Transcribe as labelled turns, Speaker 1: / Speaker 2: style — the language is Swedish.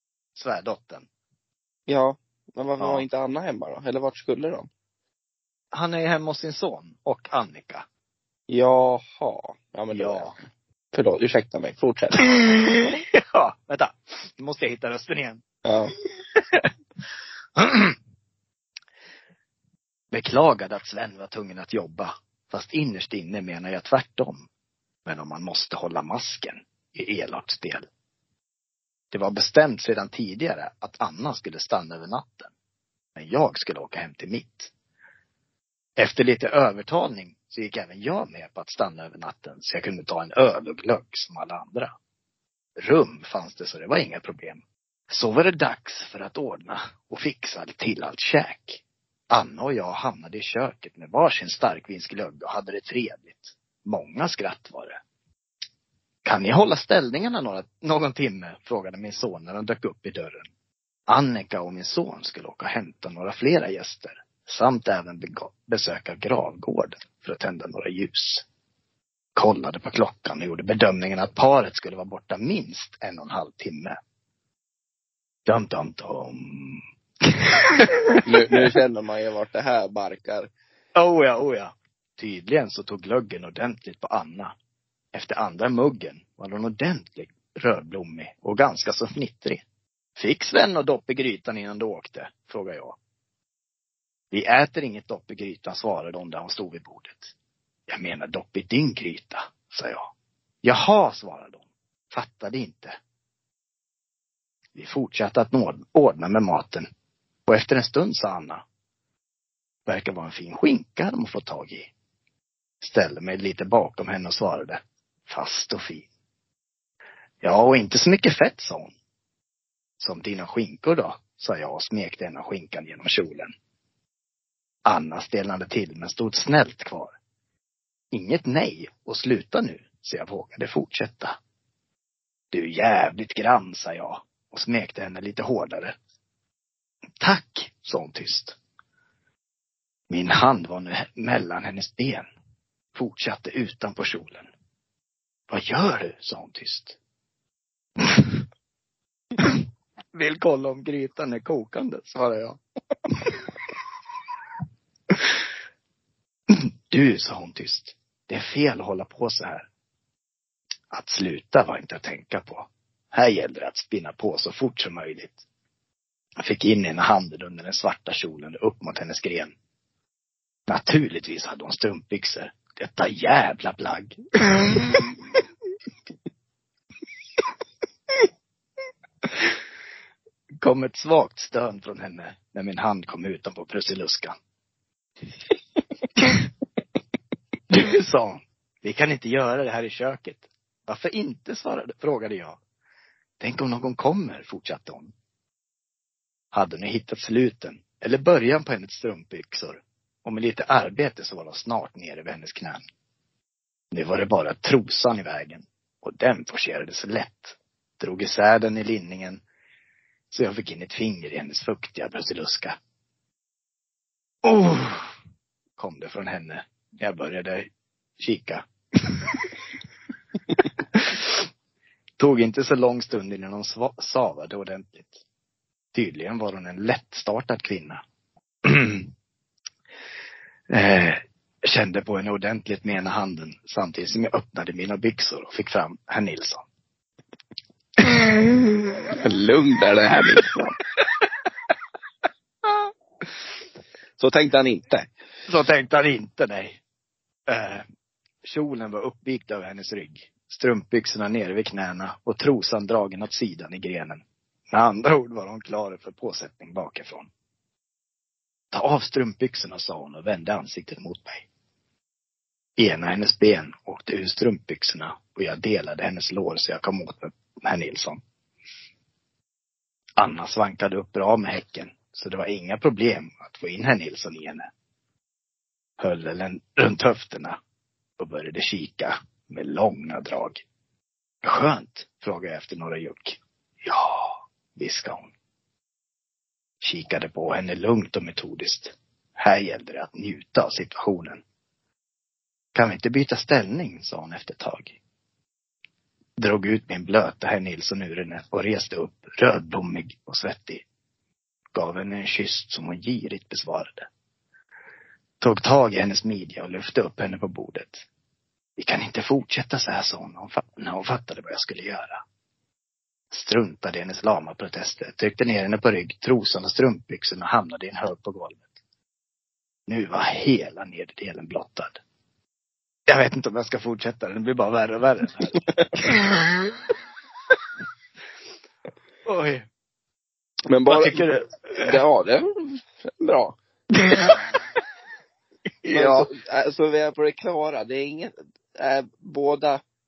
Speaker 1: svärdottern.
Speaker 2: Ja. Men varför
Speaker 1: Ja.
Speaker 2: var inte Anna hemma då? Eller vart skulle de?
Speaker 1: Han är ju hemma hos sin son och Annika.
Speaker 2: Jaha. Ja men då
Speaker 1: Ja.
Speaker 2: är jag. Förlåt, ursäkta mig. Fortsätt.
Speaker 1: ja, vänta. Nu måste jag hitta rösten igen.
Speaker 2: Ja.
Speaker 1: Beklagade att Sven var tvungen att jobba. Fast innerst inne menar jag tvärtom. Men om man måste hålla masken är elakt spel. Det var bestämt sedan tidigare att Anna skulle stanna över natten. Men jag skulle åka hem till mitt. Efter lite övertalning så gick även jag med på att stanna över natten så jag kunde ta en öl och glögg som alla andra. Rum fanns det så det var inga problem. Så var det dags för att ordna och fixa till allt käk. Anna och jag hamnade i köket med varsin starkvinsglögg och hade det trevligt. Många skratt var det. Kan ni hålla ställningarna några, någon timme? frågade min son när han dök upp i dörren. Annika och min son skulle åka och hämta några flera gäster. Samt även bega- besöka gravgården för att tända några ljus. Kollade på klockan och gjorde bedömningen att paret skulle vara borta minst en och en halv timme. Dum, dum, dum.
Speaker 2: Nu, nu känner man ju vart det här barkar.
Speaker 1: Oh ja, oh ja. Tydligen så tog glöggen ordentligt på Anna. Efter andra muggen var hon ordentligt rödblommig och ganska så fnittrig. Fick Sven och dopp i grytan innan du åkte? frågade jag. Vi äter inget dopp i grytan, svarade hon där hon stod vid bordet. Jag menar dopp i din gryta, sa jag. Jaha, svarade hon. Fattade inte. Vi fortsatte att nå- ordna med maten. Och efter en stund sa Anna, verkar vara en fin skinka de har fått tag i. Ställde mig lite bakom henne och svarade, fast och fin. Ja, och inte så mycket fett, sa hon. Som dina skinkor då, sa jag och smekte ena skinkan genom kjolen. Anna stelnade till men stod snällt kvar. Inget nej och sluta nu, så jag vågade fortsätta. Du är jävligt grann, sa jag och smekte henne lite hårdare. Tack, sa hon tyst. Min hand var nu mellan hennes ben. Fortsatte utanpå kjolen. Vad gör du? sa hon tyst. Vill kolla om grytan är kokande, svarade jag. Du, sa hon tyst, det är fel att hålla på så här. Att sluta var inte att tänka på. Här gällde det att spinna på så fort som möjligt. Jag fick in ena handen under den svarta kjolen upp mot hennes gren. Naturligtvis hade hon strumpbyxor. Detta jävla plagg. kom ett svagt stön från henne när min hand kom utanpå prusseluskan. Du, sa hon, vi kan inte göra det här i köket. Varför inte, svarade, frågade jag. Tänk om någon kommer, fortsatte hon. Hade ni hittat sluten, eller början på hennes strumpbyxor, och med lite arbete så var de snart nere vid hennes knän. Nu var det bara trosan i vägen, och den forcerades lätt. Drog isär den i linningen, så jag fick in ett finger i hennes fuktiga brasiluska. Oh! kom det från henne när jag började kika. Tog inte så lång stund innan hon sva- savade ordentligt. Tydligen var hon en lättstartad kvinna. eh, kände på henne ordentligt med ena handen samtidigt som jag öppnade mina byxor och fick fram herr Nilsson.
Speaker 2: Lugn där det här Nilsson. Så tänkte han inte.
Speaker 1: Så tänkte han inte, nej. Eh, kjolen var uppvikt över hennes rygg. Strumpbyxorna nere vid knäna och trosan dragen åt sidan i grenen. Med andra ord var hon klar för påsättning bakifrån. Ta av strumpbyxorna, sa hon och vände ansiktet mot mig. Ena hennes ben åkte ur strumpbyxorna och jag delade hennes lår så jag kom åt med herr Nilsson. Anna svankade upp bra med häcken, så det var inga problem att få in herr Nilsson i henne höll den runt höfterna och började kika med långa drag. Skönt, frågade jag efter några juck. Ja, viskade hon. Kikade på henne lugnt och metodiskt. Här gällde det att njuta av situationen. Kan vi inte byta ställning, sa hon efter ett tag. Drog ut min blöta herr Nilsson ur henne och reste upp, rödblommig och svettig. Gav henne en kyss som hon girigt besvarade tog tag i hennes midja och lyfte upp henne på bordet. Vi kan inte fortsätta så här, sa hon när hon fa- när hon fattade vad jag skulle göra. Struntade i hennes lama protester, tryckte ner henne på rygg, trosan och strumpbyxorna hamnade i en hög på golvet. Nu var hela nederdelen blottad. Jag vet inte om jag ska fortsätta, det blir bara värre och värre. Oj,
Speaker 2: Men bara,
Speaker 1: vad tycker du?
Speaker 2: Ja, det är bra. Men
Speaker 1: Ja,
Speaker 2: Så, äh, så vi är på det klara. Det är inget, äh, båda,